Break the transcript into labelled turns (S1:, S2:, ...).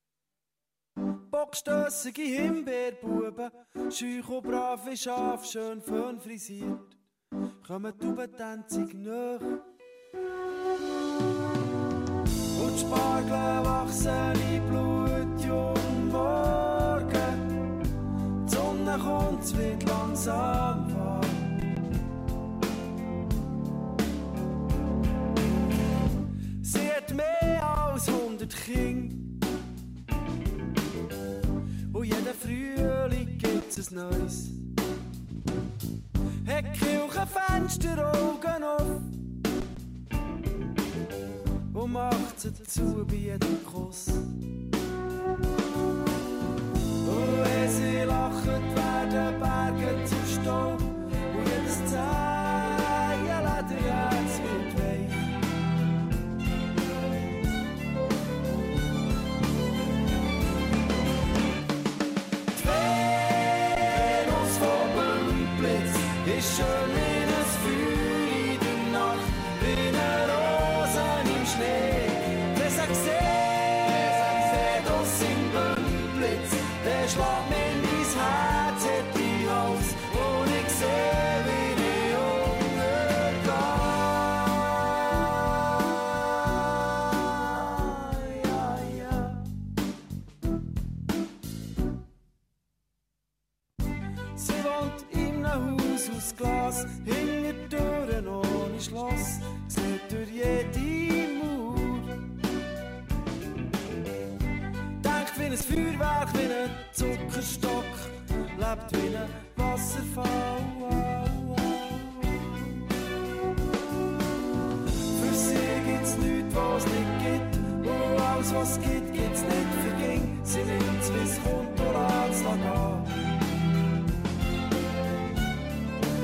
S1: Bockstössige Himbeerbuben, scheuch und brav wie Schaf, schön föhn frisiert. Kommen Taubentänzig nach. Und die Spargel wachsen in Blut, jung morgen. Die Sonne kommt, es wird langsam warm. ging. Und jeden Frühling gibt's es Neues. Hat Kirchenfenster Augen auf und macht sie zu bei jedem Kuss. Und wenn sie lachen, werden Berge zu Staub und jedes Zehenlederherz wird weich. Venus vom Blitz ist schön in ein Feuer in der Nacht, wie eine Rose im Schnee. Wer sagt seh, Venus im Blitz, der schlägt mir mein Herz in die Haus und ich seh, wie ich untergehe. Ja, ja. Sie wohnt in einem Haus aus Glas, hinter Türen ohne Schloss, sieht durch jede Mauer. Denkt wie ein Feuerwerk, wie ein Zuckerstock, lebt wie ein Wasserfall. Für sie gibt's nichts, was nicht gibt, und alles, was gibt, gibt's nicht für ging. Sie nimmt's, wie's kommt, und lässt's gehen.